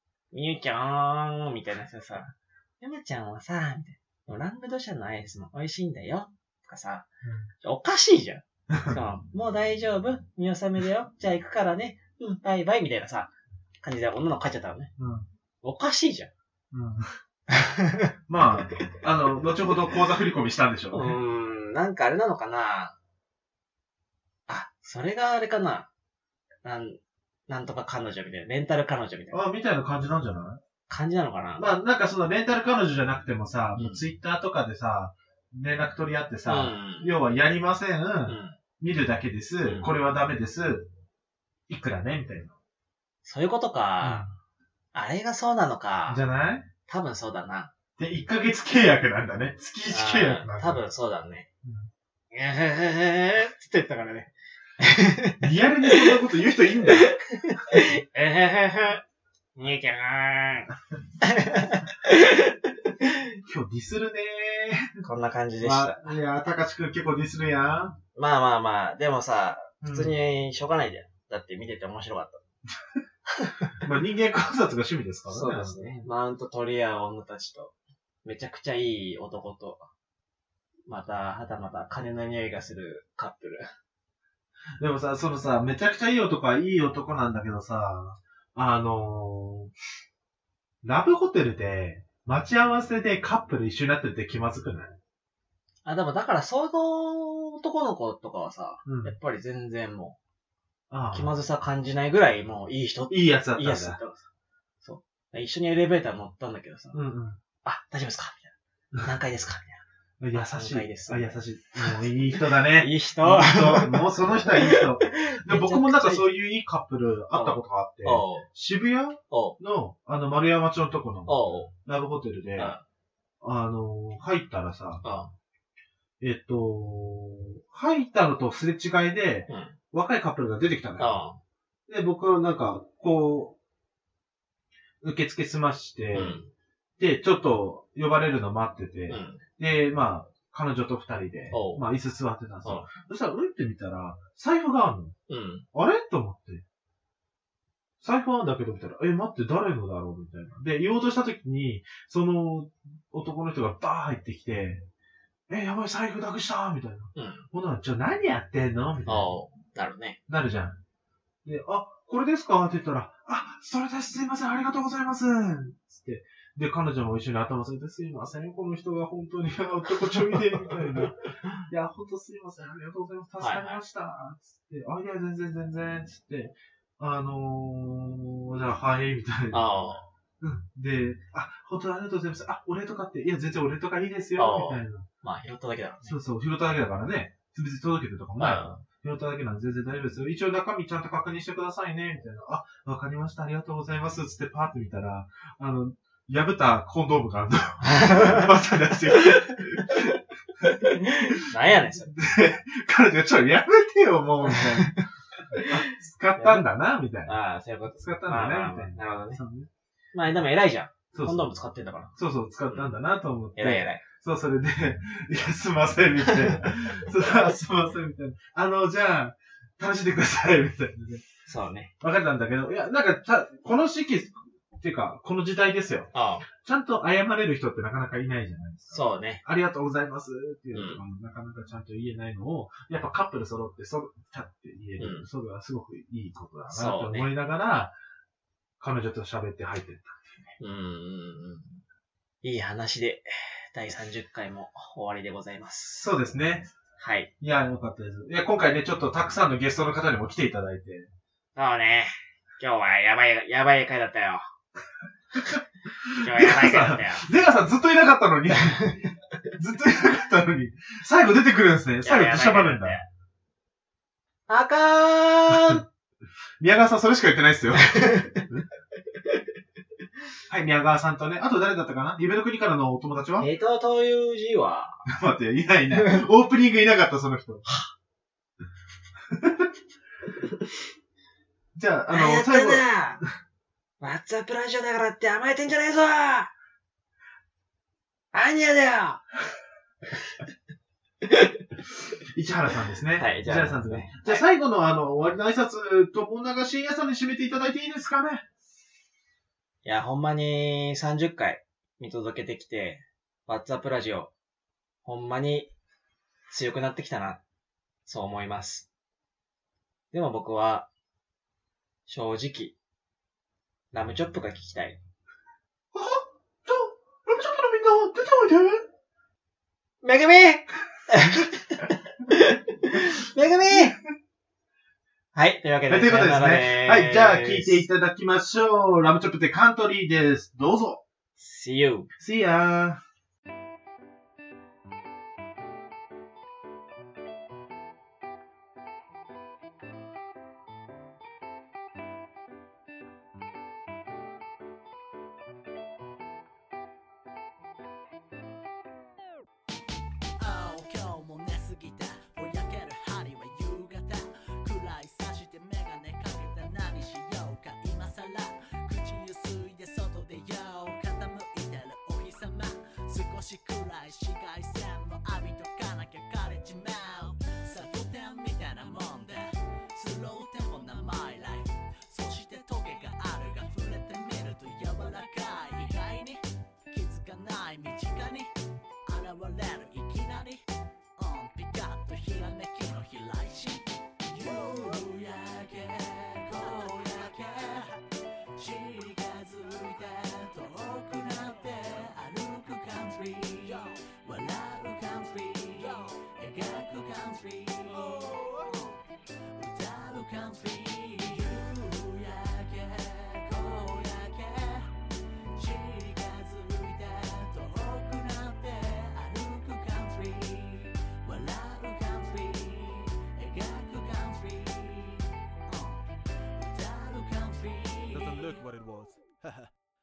みゆきゃーん、みたいなさ、さ、山ちゃんはさ、みたいな。ラングドシャのアイスも美味しいんだよ。とかさ、おかしいじゃん。そうもう大丈夫見納めだよ。じゃあ行くからね。うん、バイバイ。みたいなさ、感じで女の子帰っちゃったのね。うん。おかしいじゃん。うん。 まあ、あの、後ほど口座振り込みしたんでしょううね。ーん、なんかあれなのかなあ、それがあれかななん、なんとか彼女みたいな、レンタル彼女みたいなあ、みたいな感じなんじゃない感じなのかな、まあ、なんかそのレンタル彼女じゃなくてもさ、うんツイッターとかでさ、連絡取り合ってうさ、ん。要はやりません,、うん。見るだけです、うんこれはダメです。いくらねみたいそういうことか。あれがそうなのな。かじ。ゃない多分そうだな。で、1ヶ月契約なんだね。月1契約うなんん多だ。分そうだねうん。えへへへーって言ってたからね。リアルにそんなこと言う人いい んだよ。えへへへ。みゆきゃー今日ディスるねん。こんな感じー。でした。まあ、いや、たかしくん結構ディスるやん。まあまあまあ、でもさ、普通うんにしょうがないじゃん。だって見てて面白かった。まあ、人間観察が趣味ですからね。そうですね。マウント取り合う女たちと、めちゃくちゃいい男と、また、はたまた金の匂いがするカップル。でもさ、そのさ、めちゃくちゃいい男はいい男なんだけどさ、あのー、ラブホテルで、待ち合わせでカップル一緒になってるって気まずくないあ、でもだから、その男の子とかはさ、うやっ。ぱり全然もあう、あ気まずさ感じないぐらい、もういい人、いいやつだったんいいだ。やつだったからさ。そう。一緒にエレベーター乗ったんだけどさ、うんうん。あ、大丈夫ですかみたいな。何階ですかみ優し了解でい。すあ優しい。もういい人だた いな。ね。いい人いい人もうその人はいい 人。で僕もなんかそういういいカップル会ったことがあって、おう、渋谷おう、の、あの、丸山町のとこのおう、ラブホテルで、うんあのー、入ったらさ、おう、えっと、入ったのとすれ違いで、うん若いカップルが出てきたのよ。おう、で、僕はなんか、こう、受付済まして、うん、で、ちょっと呼ばれるの待ってて、うん、で、まあ、彼女と二人でお、うまあ、椅子座ってたんですおうよ。そしたら、うんって見たら、財布があるの。うん。あれと思って。財布あんだけど、みたいな。え、待って、誰のだろうみたいな。で、言おうとした時に、その男の人がバー入ってきて、え、やばい、財布なくしたみたいな。うんほな、ちょ、何やってんのみたいな。おう、なるね。なるじゃん。で、あ、これですかって言ったら、あ、それです、すいません、ありがとうございますつって。で、彼女も一緒に頭下げて、すいません、この人が本当に男ちょいで、みたいな。いや、本当すいません、ありがとうございます、助かりました。つって、あ、いや、全然全然、つって、あのー、じゃあ、はい、みたいな。おうう、んで、あ、本当にありがとうございます。あ、お礼とかって、いや、全然お礼とかいいですあよ、ーみたいな。まあ、拾っただけだろうね。そうそう、拾っただけだからね。別に届けてとかもないから。拾っただけなんで全然大丈夫ですよ。一応中身ちゃんと確認してくださいね、みたいな。あ、わかりました、ありがとうございます。つってパーって見たら、あの、破ったコンドームがあるの。 バサ出してきて、なんやねん、それ。彼女がちょ、やめてよ、もう、みたいな。あ使ったんだな、みたいな。ああ、そういうこと。使ったんだねまあまあみたいなるほどね。そうねまあ、でも偉いじゃん。そうコそンドーうム使ってんだから。そうそう、使ったんだなと思って。偉い偉い。そう、それで、 いや、すいません、みたいな。 そうあすいません、みたいな。あの、じゃあ、楽しんでください、みたいなね。そうね。別れたんだけど、いや、なんか、た、この時期、っていうか、この時代ですよ。ああ、ちゃんと謝れる人ってなかなかいないじゃないですか。う。そうね。ありがとうございますっていうのとかもなかなかちゃんと言えないのを、やっぱカップル揃って、そ、たって言える。うんそれはすごくいいことだなそとうね思いながら、彼女と喋って入ってった。うんうんうん。いい話で、第30回も終わりでございます。そうですね。はい。いや、よかったです。いや、今回ね、ちょっとたくさんのゲストの方にも来ていただいて、そうね。今日はやばい、やばい回だった よ。今日はやばい回だった よ。出川さんずっといなかったの に、ずっといなかったのに、最後出てくるんですね。最後や出ばしいゃば回るんだっただ。よ。あかーん宮川さんそれしか言ってないですよ。はい、宮川さんとね。あと誰だったかな夢の国からのお友達 はネタという字は、待って、いないいない。オープニングいなかった、その人。じゃあ、あやの、った最後、なワッツアップラジオだからって甘えてんじゃないぞアンニャだよ市原さんですね。はい市原さんですね。じゃはあい最後のあの、終わりの挨拶、友永信也さんに締めていただいていいですかねいや、ほんまに30回見届けてきて、ワッツアップラジオ、ほんまに強くなってきたな、そう思います。でも僕は、正直、ラムチョップが聞きたい。あじゃあ、ラブチョップのみんな、出ておいで。めぐみめぐみはい、というわけで、はい、ということでさすよならね。はい、じゃあ聞いていた。ただきましょう。ラムチョップでカントリーです。どうぞ。 See you! See ya! ああ今日も寝すぎたぼやける針は夕方暗いさしてメガネかけた何しようか今さら口ゆすいで外でよう傾いてるお日様少し暗い紫外線も浴びとかなきゃ枯れちまうサボテンみたいなもんでスローテンポなマイライフそしてトゲがあるが触れてみると柔らかい意外に気づかない身近に現れるいきなり、うん、ピカッとひらめきの飛来し夕焼け小焼け血がづいて遠くなって歩くカントリー笑うカントリー描くカントリー歌うカントリー夕焼け小焼け血がついて遠くなって歩くカントリー笑うカントリー描くカントリ Uh, ーうん歌うカントリー Doesn't look what it was.